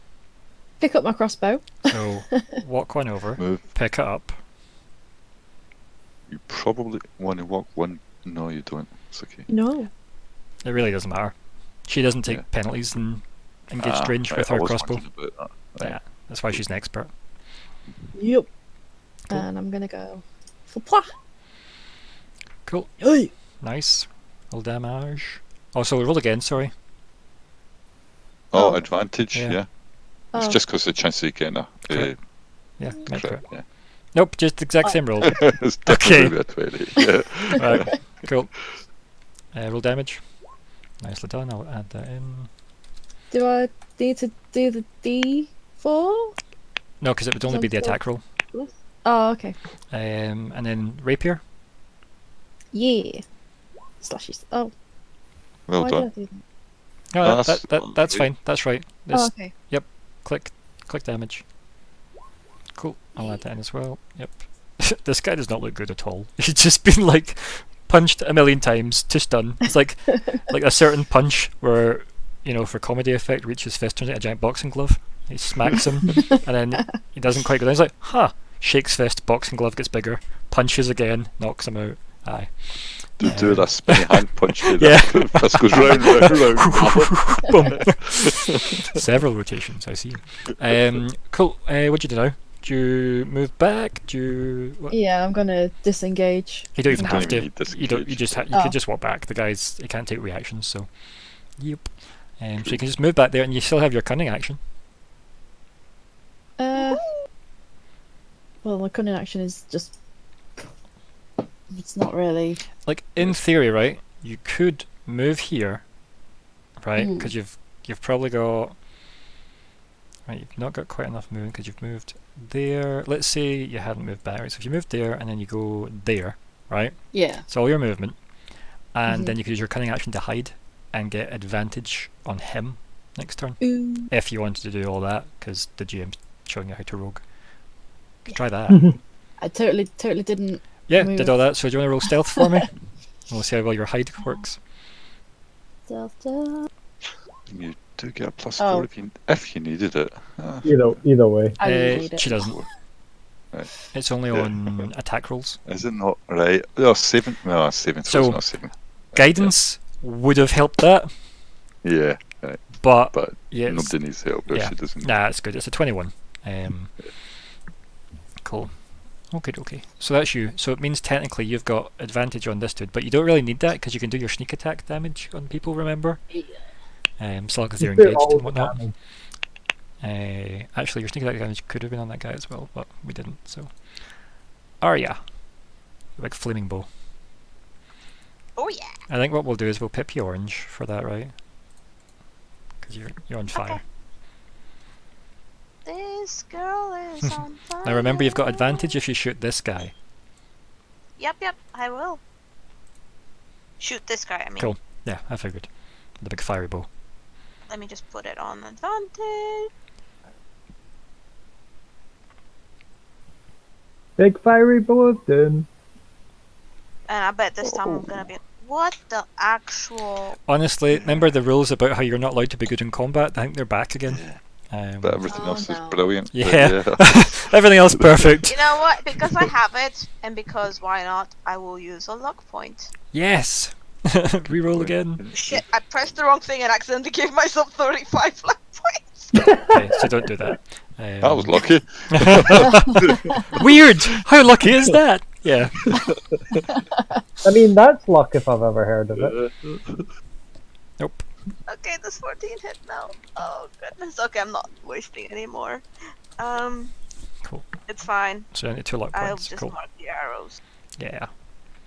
pick up my crossbow. So walk one over, Move. pick it up. You probably want to walk one. No, you don't. It's okay. No. It really doesn't matter. She doesn't take Yeah. penalties and engaged Ah, range right, with her crossbow. that. Right. Yeah, that's why she's an expert. Yep. Cool. And I'm gonna go for plah. Cool. Hey. Nice. Roll damage. Oh, so we roll again, sorry. Oh, Oh. advantage, Yeah. yeah. It's Oh. just because the chance of getting a uh, Yeah, make crit, yeah. Nope, just the exact same roll. it's definitely a 20. Yeah. right, cool. Uh, roll damage. Nicely done. I'll add that in. Do I need to do the D4? No, because it would only be the attack roll. Oh, okay. Um, and then rapier. Yeah. Slashes. Oh, Well why done. did I do that? Oh, that, that's that, that, that's fine. That's right. Oh, This okay. click, click damage. Cool. I'll add that in as well. Yep. this guy does not look good at all. He's just been like punched a million times to stun. It's like like a certain punch where you know for comedy effect Reach's fist turns into a giant boxing glove. He smacks him and then he doesn't quite go down. He's like, huh. Shakes fist, boxing glove gets bigger, punches again, knocks him out. Aye. Do, do that spinny hand punch. where Yeah. the Fist goes round, round, round. Several rotations, I see. Um, cool. Uh, what do you do now? Do you move back? Do you? What? Yeah, I'm gonna disengage. You don't even You don't have even to. You don't. You just. Ha- you Oh. can just walk back. The guys. He can't take reactions. So. Yep. Um, so you can just move back there, and you still have your cunning action. Uh, well, the cunning action is just. It's not really. Like in theory, right? You could move here, right? Mm. Because you've you've probably got. Right, you've not got quite enough movement because you've moved there. Let's say you hadn't moved back, right? So if you move there and then you go there, right? Yeah. It's all your movement, and Mhm. then you could use your cunning action to hide and get advantage on him next turn Ooh. if you wanted to do all that because the GM's showing you how to rogue. You could try that. I totally, totally didn't. Yeah, Move. did all that. So do you want to roll stealth for me? we'll see how well your hide works. Stealth, stealth. You do get a plus Oh. four if you, if you needed it. Ah, Either either way. I didn't Uh, need it. she doesn't. Right. It's only Yeah. on attack rolls. Is it not right? Oh, saving. No, saving throws So- not saving. Guidance would have helped that, Yeah, but, but yeah, it's- nobody needs help if yeah. she doesn't. Nah, it's good. It's a 21. Um, cool. Okay, okay. So that's you. So it means technically you've got advantage on this dude, but you don't really need that because you can do your sneak attack damage on people, remember? Um, so long as they're engaged and whatnot. damage. Uh, actually, your sneak attack damage could have been on that guy as well, but we didn't, so. Arya. Like flaming bow. Oh yeah. I think what we'll do is we'll pip you orange for that, right? Because you're, you're on fire. This girl is on fire. Now remember, you've got advantage if you shoot this guy. Yep, yep, I will. Shoot this guy, I mean. Cool. Yeah, I figured. The big fiery bow. Let me just put it on advantage. Big fiery bow of doom. And I bet this time I'm gonna be. What the actual. Honestly, remember the rules about how you're not allowed to be good in combat? I think they're back again. Um, But everything Oh, else no. is brilliant. Yeah. yeah. everything else perfect. You know what? Because I have it, and because why not, I will use a luck point. Yes. Reroll again. Shit, I pressed the wrong thing and accidentally gave myself 35 luck points. Okay, so don't do that. Um, That was lucky. weird. How lucky is that? Yeah. I mean, that's luck if I've ever heard of it. Nope. Okay, this 14 hit now. Oh goodness. Okay, I'm not wasting anymore. Um, Cool. it's fine. So only two luck I'll points. just Cool. mark the arrows. Yeah.